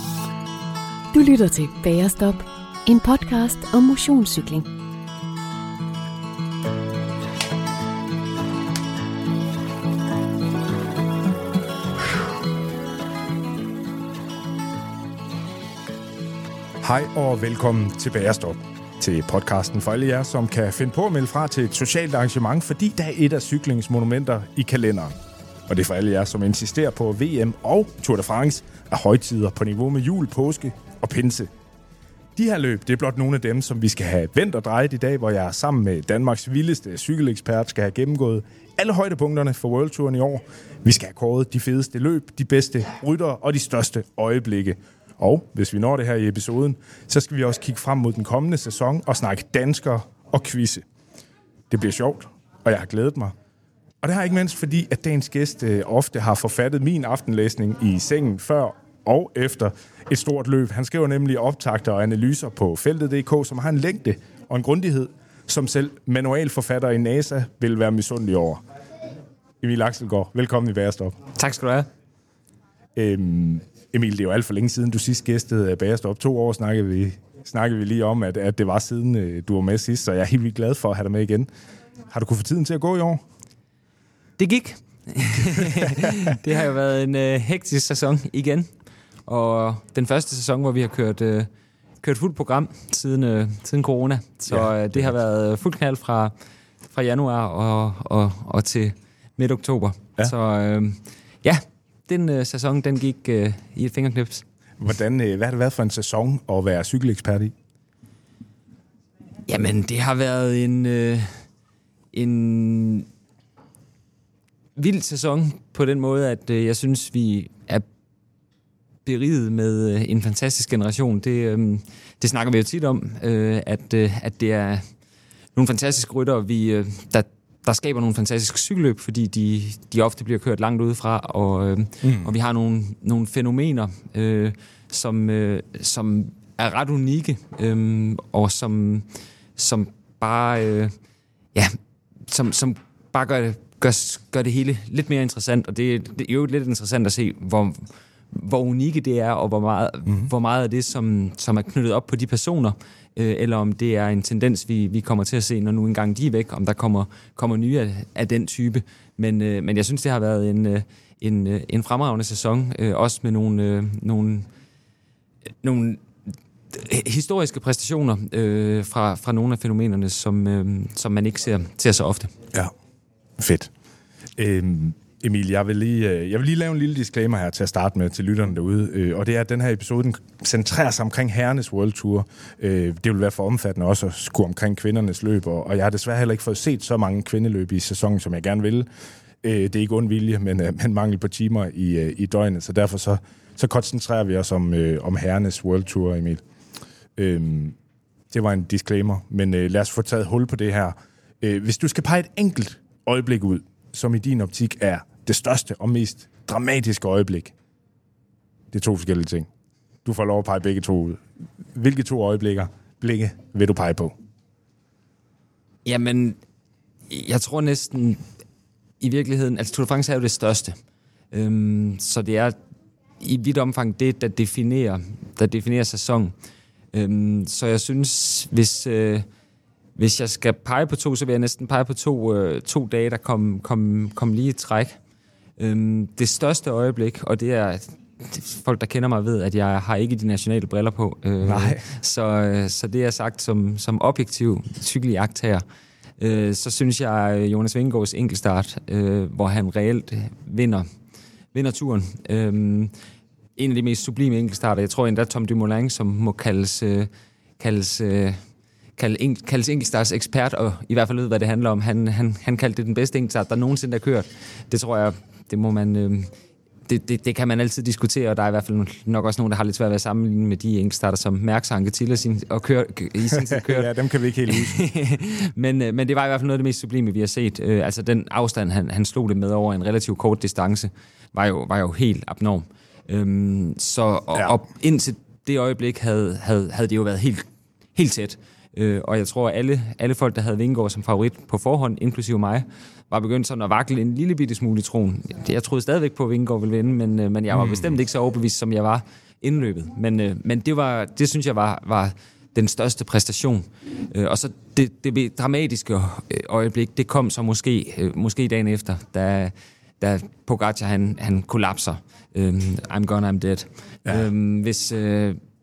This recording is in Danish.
Du lytter til Bagerstop, en podcast om motionscykling. Hej og velkommen til Bagerstop. Til podcasten for alle jer, som kan finde på at melde fra til et socialt arrangement, fordi der er et af cyklingsmonumenter i kalenderen. Og det er for alle jer, som insisterer på VM og Tour de France er højtider på niveau med jul, påske og pinse. De her løb, det er blot nogle af dem, som vi skal have vendt og drejet i dag, hvor jeg sammen med Danmarks vildeste cykelekspert skal have gennemgået alle højdepunkterne for World Touren i år. Vi skal have kåret de fedeste løb, de bedste ryttere og de største øjeblikke. Og hvis vi når det her i episoden, så skal vi også kigge frem mod den kommende sæson og snakke danskere og quizze. Det bliver sjovt, og jeg har glædet mig. Og det har ikke mindst fordi, at dagens gæst øh, ofte har forfattet min aftenlæsning i sengen før og efter et stort løb. Han skriver nemlig optagter og analyser på feltet.dk, som har en længde og en grundighed, som selv manualforfatter i NASA vil være misundelig over. Emil Axelgaard, velkommen i Bærestop. Tak skal du have. Øhm, Emil, det er jo alt for længe siden, du sidst gæstede Bagerstop. To år snakkede vi, snakkede vi lige om, at, at det var siden øh, du var med sidst, så jeg er helt vildt glad for at have dig med igen. Har du kunnet få tiden til at gå i år? Det gik. det har jo været en øh, hektisk sæson igen. Og den første sæson, hvor vi har kørt, øh, kørt fuldt program siden, øh, siden corona. Så ja, øh, det har været fuld knald fra, fra januar og, og, og til midt oktober. Ja. Så øh, ja, den øh, sæson, den gik øh, i et fingerknips. Hvordan, øh, hvad har det været for en sæson at være cykelekspert i? Jamen, det har været en, øh, en vild sæson på den måde, at øh, jeg synes, vi er beriget med øh, en fantastisk generation. Det, øh, det snakker vi jo tit om, øh, at, øh, at det er nogle fantastiske rytter, vi, øh, der, der skaber nogle fantastiske cykelløb, fordi de, de ofte bliver kørt langt udefra, og, øh, mm. og vi har nogle, nogle fænomener, øh, som, øh, som er ret unikke, øh, og som, som bare, øh, ja, som, som bare gør det, gør, gør det hele lidt mere interessant, og det, det er jo lidt interessant at se, hvor, hvor unikke det er, og hvor meget, mm. hvor meget af det, som, som er knyttet op på de personer, øh, eller om det er en tendens, vi, vi kommer til at se, når nu engang de er væk, om der kommer, kommer nye af, af den type. Men, øh, men jeg synes, det har været en, øh, en, øh, en fremragende sæson, øh, også med nogle, øh, nogle, nogle historiske præstationer øh, fra, fra nogle af fænomenerne, som, øh, som man ikke ser, ser så ofte. Ja, fedt. Øhm, Emil, jeg vil, lige, øh, jeg vil lige lave en lille disclaimer her til at starte med til lytterne derude, øh, og det er, at den her episode den centrerer sig omkring herrenes World Tour. Øh, det vil være for omfattende også at skulle omkring kvindernes løb, og jeg har desværre heller ikke fået set så mange kvindeløb i sæsonen, som jeg gerne vil. Det er ikke ond vilje, men, men mangel på timer i, i døgnet, så derfor så, så koncentrerer vi os om, om herrenes World Tour, Emil. Det var en disclaimer, men lad os få taget hul på det her. Hvis du skal pege et enkelt øjeblik ud, som i din optik er det største og mest dramatiske øjeblik. Det er to forskellige ting. Du får lov at pege begge to ud. Hvilke to øjeblikker blikke vil du pege på? Jamen, jeg tror næsten i virkeligheden, altså Tour de France er jo det største. Øhm, så det er i vidt omfang det, der definerer, der definerer sæson. Øhm, så jeg synes, hvis, øh, hvis jeg skal pege på to, så vil jeg næsten pege på to, øh, to dage, der kom, kom, kom lige i træk. Øhm, det største øjeblik, og det er folk, der kender mig, ved, at jeg har ikke de nationale briller på. Øh, Nej. Så, så det er sagt som, som objektiv cykeljagt her. Øh, så synes jeg, Jonas Vingegaards enkeltstart, øh, hvor han reelt vinder, vinder turen. Øh, en af de mest sublime enkeltstarter. Jeg tror endda Tom Dumoulin, som må kaldes, øh, kaldes øh, kaldes enkeltstarts ekspert, og i hvert fald ved, hvad det handler om. Han, han, han kaldte det den bedste enkeltstart, der nogensinde er kørt. Det tror jeg, det må man... Øh, det, det, det kan man altid diskutere, og der er i hvert fald nok også nogen, der har lidt svært ved at sammenligne med de enkeltstarter, som Mærks og Anquetil sin, og kør, i sin tid kørt. ja, dem kan vi ikke helt huske. men, øh, men det var i hvert fald noget af det mest sublime, vi har set. Øh, altså den afstand, han, han slog det med over en relativt kort distance, var jo, var jo helt abnorm. Øhm, så og, ja. og indtil det øjeblik havde, havde, havde det jo været helt, helt tæt. Øh, og jeg tror, at alle, alle folk, der havde Vingegaard som favorit på forhånd, inklusive mig, var begyndt sådan at vakle en lille bitte smule i troen. Jeg troede stadigvæk på, at Vingegaard ville vinde, men, øh, men jeg var mm. bestemt ikke så overbevist, som jeg var indløbet. Men, øh, men det, var, det synes jeg var, var den største præstation. Øh, og så det, det dramatiske øjeblik, det kom så måske, øh, måske dagen efter, da, da Pogacar han, han kollapser. Øh, I'm gone, I'm dead. Ja. Øh, hvis, øh,